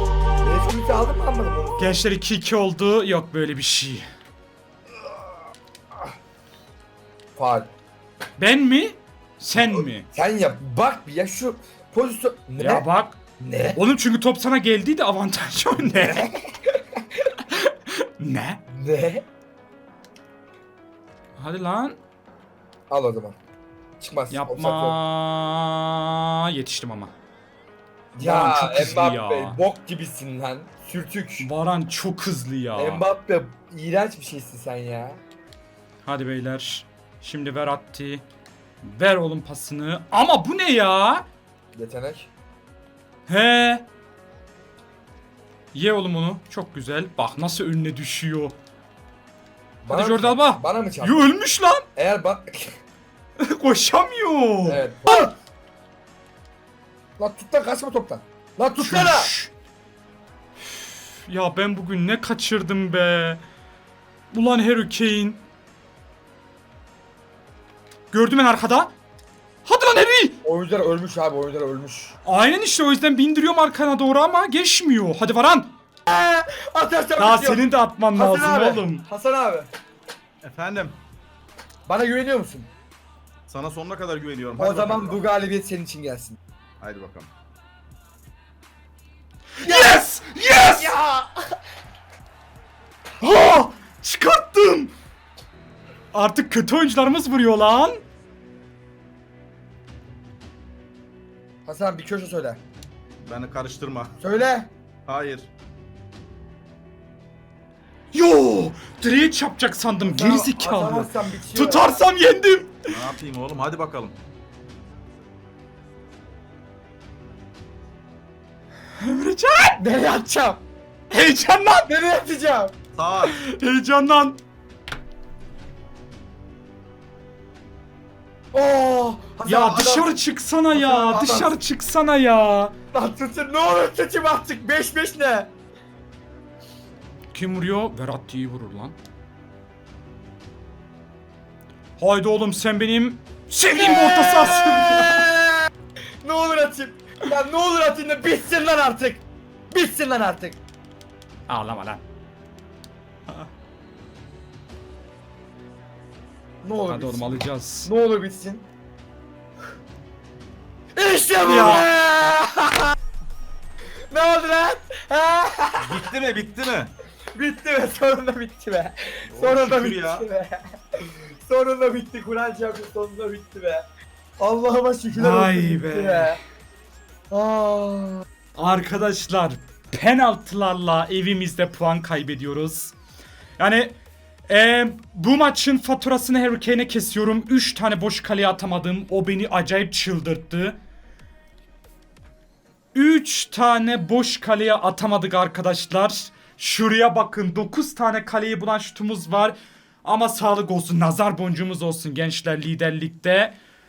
Rage Quit'i aldın mı almadın mı? Gençler 2-2 oldu. Yok böyle bir şey. Faal. Ben mi? Sen mi? Sen yap. Bak bir ya şu pozisyon. Ne? Ya bak. Ne? Oğlum çünkü top sana geldiydi avantaj o ne? ne? Ne? Hadi lan. Al o zaman. Çıkmaz. Yapma. Yetiştim ama. Ya çok hızlı Mbappe ya. bok gibisin lan. Sürtük. Varan çok hızlı ya. Mbappe iğrenç bir şeysin sen ya. Hadi beyler. Şimdi ver Atti. Ver oğlum pasını. Ama bu ne ya? Yetenek. He. Ye oğlum onu. Çok güzel. Bak nasıl önüne düşüyor. Hadi mı- Jordi Alba. Bana mı çarptı? Yo ölmüş lan. Eğer bak... Koşamıyor. evet. Lan! Lan tut lan kaçma toptan. Lan tutsana. Çüş. Ya ben bugün ne kaçırdım be. Ulan Harry Kane. Gördüm ben arkada. Hadi lan Harry. Oyuncular ölmüş abi oyuncular ölmüş. Aynen işte o yüzden bindiriyorum arkana doğru ama geçmiyor. Hadi Varan. Ee, Ateşler Daha bitiyor. senin de atman Hasan lazım abi. oğlum. Hasan abi. Efendim Bana güveniyor musun? sana sonuna kadar güveniyorum. o zaman bu galibiyet senin için gelsin. Haydi bakalım. Yes! Yes! Ya! Ha! Çıkarttım. Artık kötü oyuncularımız vuruyor lan. Hasan bir köşe söyle. Beni karıştırma. Söyle. Hayır. Yo! Direğe çarpacak sandım gerizekalı. Atamazsan bitiyor. Tutarsam yendim. Ne yapayım oğlum hadi bakalım. Emrecan! Nereye atacağım? Heyecanlan! Nereye atacağım? Sağ. Heyecanlan! Hasan, Ya adam- dışarı çıksana ya, Adam- dışarı çıksana ya. Lan tutun ne olur tutayım artık. 5-5 ne? Kim vuruyor? Verratti'yi vurur lan. Haydi oğlum sen benim sevdiğim bir orta sahasın. Ne olur atayım. Lan ne olur atayım da bitsin lan artık. Bitsin lan artık. Ağlama lan. Ne olur Hadi oğlum alacağız. Ne olur bitsin. İşte bu Ya. ne oldu lan? Bitti mi bitti mi? bitti be sonunda bitti be. Sonunda şükür bitti ya. be. sonunda bitti Kur'an çarptı sonunda bitti be. Allah'ıma şükürler olsun Vay bitti be. be. Aa. Arkadaşlar penaltılarla evimizde puan kaybediyoruz. Yani eee, bu maçın faturasını Harry Kane'e kesiyorum. 3 tane boş kaleye atamadım. O beni acayip çıldırttı. 3 tane boş kaleye atamadık arkadaşlar. Şuraya bakın 9 tane kaleyi bulan şutumuz var. Ama sağlık olsun nazar boncuğumuz olsun gençler liderlikte.